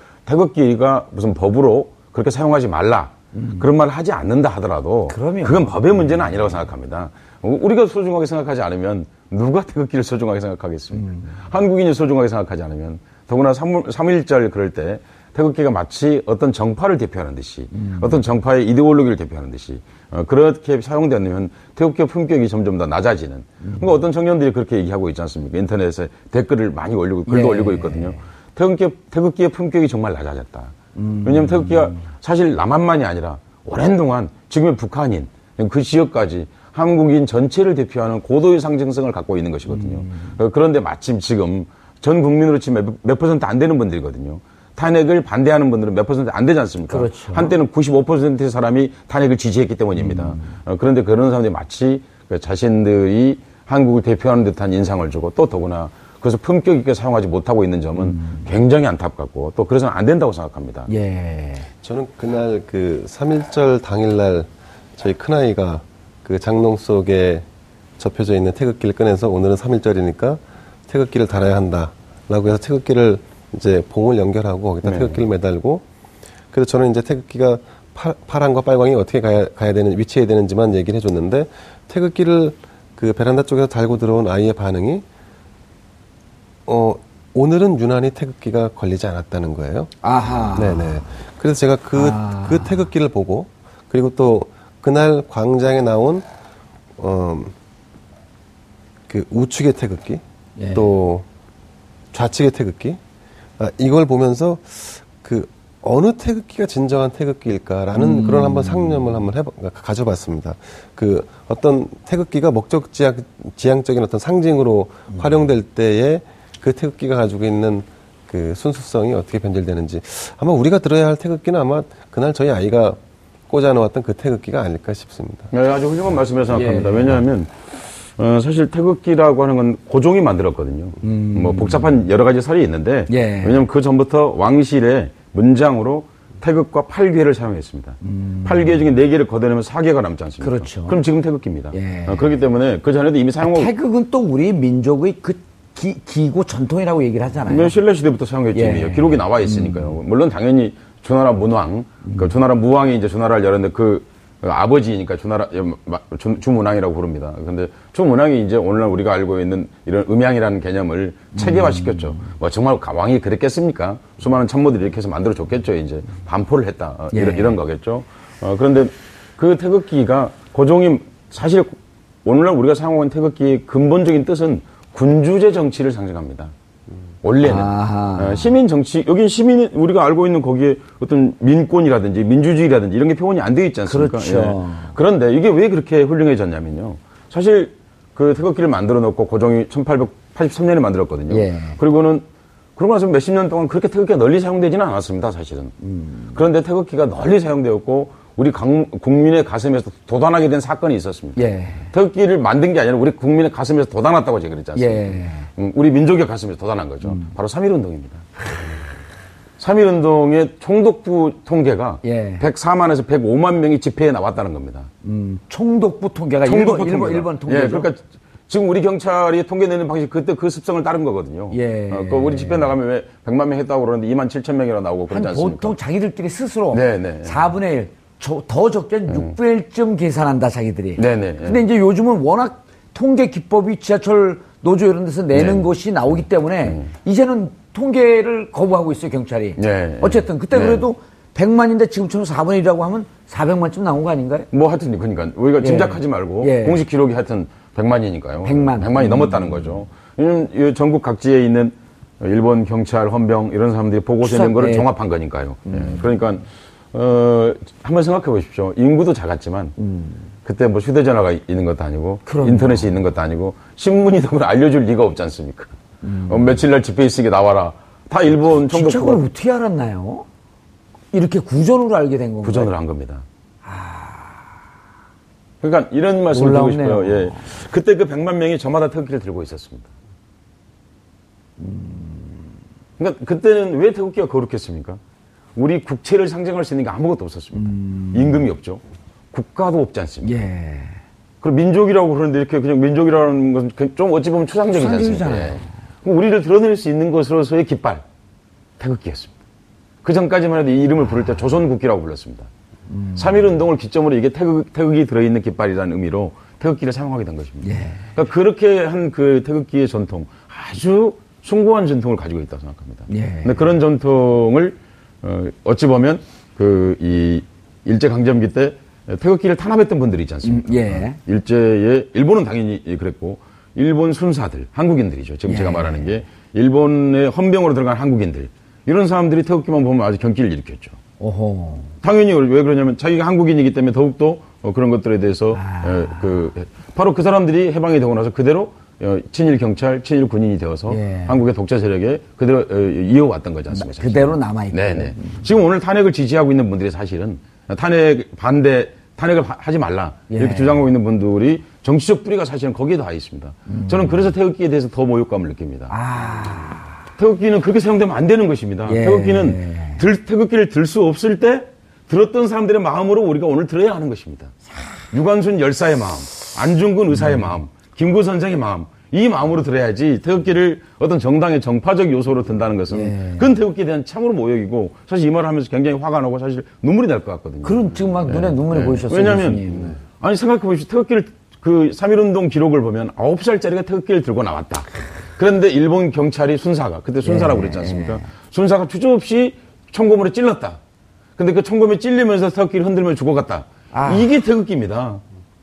태극기가 무슨 법으로 그렇게 사용하지 말라 음. 그런 말을 하지 않는다 하더라도 그럼요. 그건 법의 문제는 아니라고 생각합니다. 우리가 소중하게 생각하지 않으면 누가 태극기를 소중하게 생각하겠습니까? 음. 한국인이 소중하게 생각하지 않으면 더구나 3, 3일절 그럴 때 태극기가 마치 어떤 정파를 대표하는 듯이 음. 어떤 정파의 이데올로기를 대표하는 듯이 어, 그렇게 사용되면 태극기 품격이 점점 더 낮아지는 음. 그러니까 어떤 청년들이 그렇게 얘기하고 있지 않습니까? 인터넷에 댓글을 많이 올리고 글도 예. 올리고 있거든요. 태극기, 태극기의 품격이 정말 낮아졌다. 음. 왜냐하면 태극기가 사실 남한만이 아니라 오랜 동안 지금의 북한인 그 지역까지 한국인 전체를 대표하는 고도의 상징성을 갖고 있는 것이거든요. 음. 그런데 마침 지금 전 국민으로 치면 몇, 몇 퍼센트 안 되는 분들이거든요. 탄핵을 반대하는 분들은 몇 퍼센트 안 되지 않습니까? 그렇죠. 한때는 95%의 사람이 탄핵을 지지했기 때문입니다. 음. 어, 그런데 그런 사람들이 마치 그 자신들이 한국을 대표하는 듯한 인상을 주고 또 더구나 그래서 품격 있게 사용하지 못하고 있는 점은 음. 굉장히 안타깝고 또 그래서는 안 된다고 생각합니다. 예. 저는 그날 그 3.1절 당일날 저희 큰아이가 그 장롱 속에 접혀져 있는 태극기를 꺼내서 오늘은 3일절이니까 태극기를 달아야 한다 라고 해서 태극기를 이제 봉을 연결하고 거기다 네. 태극기를 매달고 그래서 저는 이제 태극기가 파, 파란과 빨강이 어떻게 가야, 가야 되는 위치해야 되는지만 얘기를 해줬는데 태극기를 그 베란다 쪽에서 달고 들어온 아이의 반응이 어 오늘은 유난히 태극기가 걸리지 않았다는 거예요. 아하. 네네. 그래서 제가 그, 아. 그 태극기를 보고 그리고 또 그날 광장에 나온 어, 그 우측의 태극기 예. 또 좌측의 태극기 아, 이걸 보면서 그 어느 태극기가 진정한 태극기일까라는 음. 그런 한번 상념을 한번 해 가져봤습니다. 그 어떤 태극기가 목적 지향, 지향 적인 어떤 상징으로 음. 활용될 때에 그 태극기가 가지고 있는 그 순수성이 어떻게 변질되는지 아마 우리가 들어야 할 태극기는 아마 그날 저희 아이가 꽂아놓았던 그 태극기가 아닐까 싶습니다. 네, 아주 훌륭한 말씀을 생각합니다. 예. 왜냐하면 어, 사실 태극기라고 하는 건 고종이 만들었거든요. 음. 뭐 복잡한 여러 가지 설이 있는데 예. 왜냐하면 그 전부터 왕실의 문장으로 태극과 팔개를 사용했습니다. 음. 8개 중에 4개를 걷어내면 4개가 남지 않습니까? 그렇죠. 그럼 지금 태극기입니다. 예. 어, 그렇기 때문에 그 전에도 이미 사용하고. 아, 태극은 또 우리 민족의 그 기, 고 전통이라고 얘기를 하잖아요. 신라 시대부터 사용했죠. 예. 기록이 나와 있으니까요. 음. 물론 당연히 주나라 문왕, 음. 그 주나라 무왕이 이제 주나라를 열었는데 그, 그 아버지니까 주나라 주, 주문왕이라고 부릅니다. 근데 주문왕이 이제 오늘날 우리가 알고 있는 이런 음양이라는 개념을 체계화시켰죠. 음. 뭐 정말 왕이 그랬겠습니까? 수많은 참모들이 이렇게 해서 만들어 줬겠죠. 이제 반포를 했다 어, 예. 이런, 이런 거겠죠. 어, 그런데 그 태극기가 고종이 사실 오늘날 우리가 사용하는 태극기의 근본적인 뜻은 군주제 정치를 상징합니다. 원래는 어, 시민 정치 여기 시민 우리가 알고 있는 거기에 어떤 민권이라든지 민주주의라든지 이런 게 표현이 안 되어 있지 않습니까? 그렇죠. 예. 그런데 이게 왜 그렇게 훌륭해졌냐면요. 사실 그 태극기를 만들어 놓고 고종이 1883년에 만들었거든요. 예. 그리고는 그러고 나서 몇십 년 동안 그렇게 태극기가 널리 사용되지는 않았습니다, 사실은. 음. 그런데 태극기가 널리 사용되었고 우리 강, 국민의 가슴에서 돋아나게 된 사건이 있었습니다. 예. 태극기를 만든 게 아니라 우리 국민의 가슴에서 돋아났다고 제가 그랬지 않습니까? 예. 음, 우리 민족의 가슴에서 돋아난 거죠. 음. 바로 3.1운동입니다. 3.1운동의 총독부 통계가 예. 104만에서 105만 명이 집회에 나왔다는 겁니다. 음, 총독부 통계가 총독부 1번, 통계가. 1번, 1번 통계죠? 예, 그러니까 지금 우리 경찰이 통계 내는 방식 그때 그 습성을 따른 거거든요. 예. 어, 그 우리 집회 나가면 왜 100만 명 했다고 그러는데 2만 7천 명이나 나오고 그러지 않습니까? 보통 자기들끼리 스스로 네네. 4분의 1, 저, 더 적게는 음. 6분의 1쯤 계산한다 자기들이. 네네. 근데 이제 요즘은 워낙 통계 기법이 지하철 노조 이런 데서 내는 네. 것이 나오기 때문에 음. 이제는 통계를 거부하고 있어요 경찰이. 네. 어쨌든 그때 네. 그래도 100만인데 지금처럼 4분의 1이라고 하면 400만쯤 나온 거 아닌가요? 뭐 하여튼 그러니까 우리가 예. 짐작하지 말고 예. 공식 기록이 하여튼 100만이니까요. 100만. 100만이 음. 넘었다는 거죠. 전국 각지에 있는 일본 경찰, 헌병 이런 사람들이 보고서 낸 거를 예. 종합한 거니까요. 음. 예. 그러니까 어, 한번 생각해 보십시오. 인구도 작았지만, 음. 그때 뭐 휴대전화가 있는 것도 아니고, 그럼요. 인터넷이 있는 것도 아니고, 신문이 그걸 알려줄 리가 없지 않습니까? 음. 어, 며칠 날 집회 있으게 나와라. 다 일본 총독. 진짜 그걸 어떻게 알았나요? 이렇게 구전으로 알게 된 건가요? 구전을 한 겁니다. 그러니까 이런 말씀을 드리고 싶어요. 예. 그때 그 100만 명이 저마다 태극기를 들고 있었습니다. 음. 그러니까 그때는 왜 태극기가 거룩했습니까? 우리 국채를 상징할 수 있는 게 아무것도 없었습니다. 음. 임금이 없죠. 국가도 없지 않습니까? 예. 그리고 민족이라고 그러는데 이렇게 그냥 민족이라는 것은 그좀 어찌 보면 추상적이지 않습니까? 예. 우리를 드러낼 수 있는 것으로서의 깃발, 태극기였습니다. 그 전까지만 해도 이 이름을 부를 때 조선국기라고 불렀습니다. 음. 3.1운동을 기점으로 이게 태극, 태극이 들어있는 깃발이라는 의미로 태극기를 사용하게 된 것입니다. 예. 그러니까 그렇게 한 그 태극기의 전통, 아주 숭고한 전통을 가지고 있다고 생각합니다. 예. 근데 그런 전통을 어, 어찌 보면 그 이 일제 강점기 때 태극기를 탄압했던 분들이 있지 않습니까? 음, 예. 일제에 일본은 당연히 그랬고 일본 순사들, 한국인들이죠. 지금 예. 제가 말하는 게 일본의 헌병으로 들어간 한국인들 이런 사람들이 태극기만 보면 아주 경기를 일으켰죠. 오호. 당연히 왜 그러냐면 자기가 한국인이기 때문에 더욱더 어, 그런 것들에 대해서 아. 에, 그 바로 그 사람들이 해방이 되고 나서 그대로 어, 친일 경찰, 친일 군인이 되어서 예. 한국의 독재 세력에 그대로 어, 이어왔던 거지 않습니까? 그대로 남아있고. 네네. 지금 오늘 탄핵을 지지하고 있는 분들이 사실은 탄핵 반대, 탄핵을 하지 말라. 예. 이렇게 주장하고 있는 분들이 정치적 뿌리가 사실은 거기에 다 있습니다. 음. 저는 그래서 태극기에 대해서 더 모욕감을 느낍니다. 아. 태극기는 그렇게 사용되면 안 되는 것입니다. 예. 태극기는 들, 태극기를 들 수 없을 때 들었던 사람들의 마음으로 우리가 오늘 들어야 하는 것입니다. 유관순 열사의 마음, 안중근 의사의 음. 마음, 김구 선생의 마음 이 마음으로 들어야지 태극기를 어떤 정당의 정파적 요소로 든다는 것은 예. 그건 태극기에 대한 참으로 모욕이고 사실 이 말을 하면서 굉장히 화가 나고 사실 눈물이 날 것 같거든요. 그럼 지금 막 눈에 예. 눈물이 예. 보이셨어요. 왜냐하면 교수님. 아니 생각해 보십시오. 태극기를 그 3.1운동 기록을 보면 9살짜리가 태극기를 들고 나왔다. 그런데 일본 경찰이 순사가 그때 순사라고 예. 그랬지 않습니까? 순사가 주저없이 총검으로 찔렀다. 근데 그 총검에 찔리면서 태극기를 흔들며 죽어갔다. 아. 이게 태극기입니다.